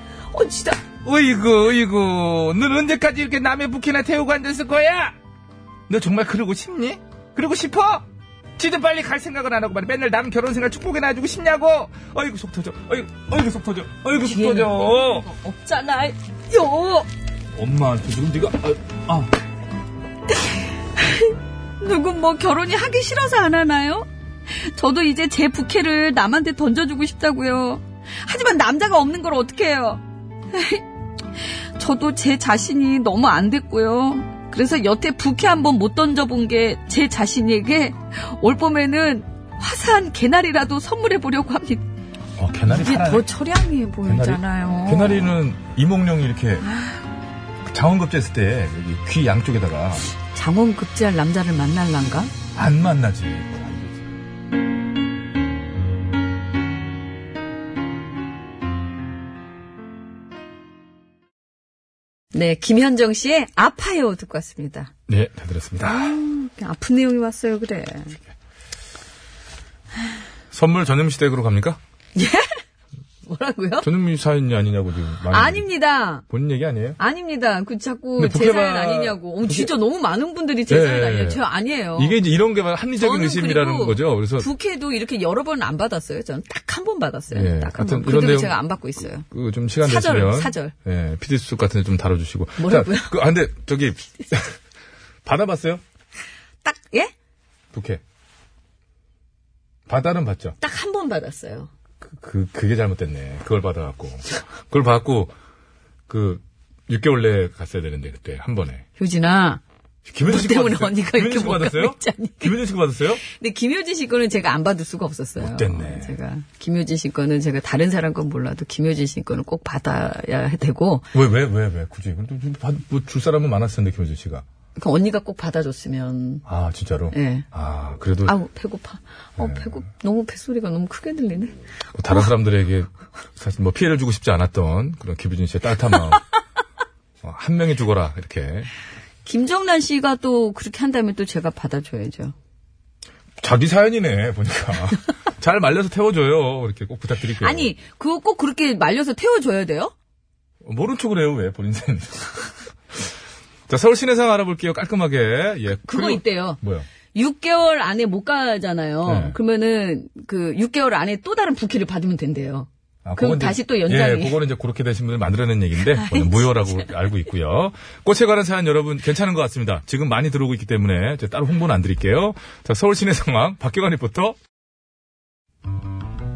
어 진짜 어이구, 어이구. 넌 언제까지 이렇게 남의 부케나 태우고 앉았을 거야? 너 정말 그러고 싶니? 그러고 싶어? 지도 빨리 갈 생각은 안 하고 말이야. 맨날 남 결혼 생활 축복이나 해주고 싶냐고? 어이구, 속 터져. 어이구, 어이구, 속 터져. 어이구, 속 터져. 없잖아요. 요 엄마한테 지금 네가 아, 아. 누군 뭐 결혼이 하기 싫어서 안 하나요? 저도 이제 제 부케를 남한테 던져주고 싶다고요. 하지만 남자가 없는 걸 어떻게 해요? 저도 제 자신이 너무 안 됐고요. 그래서 여태 부케 한번 못 던져본 게 제 자신에게 올 봄에는 화사한 개나리라도 선물해 보려고 합니다. 어, 개나리 이게 살아요. 더 처량해 보이잖아요. 개나리는 이몽룡이 이렇게 아. 장원급제했을 때 여기 귀 양쪽에다가 장원급제할 남자를 만날란가? 안 만나지. 네, 김현정 씨의 아파요 듣고 왔습니다. 네, 다 들었습니다. 아, 아픈 내용이 왔어요, 그래. 선물 전현미 씨 댁으로 갑니까? 뭐라고요? 전현미 사연이 아니냐고 지금 많이 아닙니다. 본인 얘기 아니에요? 아닙니다. 그 자꾸 근데 제 부캐가- 사연 아니냐고. 어머, 진짜 너무 많은 분들이 제 네. 사연 아니에요. 저 아니에요. 이게 이제 이런 게 바로 합리적인 어. 저는 의심이라는 그리고 거죠. 그래서 부캐도 이렇게 여러 번 안 받았어요. 저는 딱 한 번 받았어요. 예, 딱 하여튼 한 번. 이런 그래도 내용- 제가 안 받고 있어요. 그 좀 시간 사절, 되시면 사절. 예, 피디 수첩 같은 데 좀 다뤄주시고. 뭐라고요? 자, 그, 아, 근데 저기 받아봤어요? 딱 예? 부캐. 바다는 봤죠. 딱 한 번 받았어요. 그 그게 잘못됐네. 그걸 받아갖고 그걸 받고 그 6개월 내에 갔어야 되는데 그때 한 번에. 효진아. 김현진 너 씨뭐 때문에 받았어요? 언니가 김현진 이렇게 씨 못 받았어요? 가고 있잖니. 김현진 씨가 받았어요? 근데 김효진 씨 거는 제가 안 받을 수가 없었어요. 못됐네. 제가 김효진 씨 거는 제가 다른 사람 건 몰라도 김효진 씨 거는 꼭 받아야 되고 왜 왜 왜 왜 굳이? 근데 뭐줄 사람은 많았을 텐데 김현진 씨가. 그 언니가 꼭 받아줬으면 아 진짜로? 예. 아 그래도 아우 배고파. 어 네. 배고 너무 뱃소리가 너무 크게 들리네. 뭐 다른 사람들에게 사실 뭐 피해를 주고 싶지 않았던 그런 김효진 씨의 따뜻한 마음. 어, 한 명이 죽어라 이렇게 김정란 씨가 또 그렇게 한다면 또 제가 받아줘야죠. 자기 사연이네 보니까 잘 말려서 태워줘요 이렇게 꼭 부탁드릴게요. 아니 그거 꼭 그렇게 말려서 태워줘야 돼요? 모른 척을 해요, 왜, 본인 사연. 자, 서울 시내상 알아볼게요, 깔끔하게. 예. 그거 그리고- 있대요. 뭐요? 6개월 안에 못 가잖아요. 네. 그러면은 그 6개월 안에 또 다른 부캐를 받으면 된대요. 그럼 다시 또 연장이. 아, 예, 그거는 이제 그렇게 되신 분을 만들어낸 얘기인데 그거는 무효라고 알고 있고요. 꽃에 관한 사연 여러분 괜찮은 것 같습니다. 지금 많이 들어오고 있기 때문에 제가 따로 홍보는 안 드릴게요. 자, 서울 시내 상황 박경환 리포터.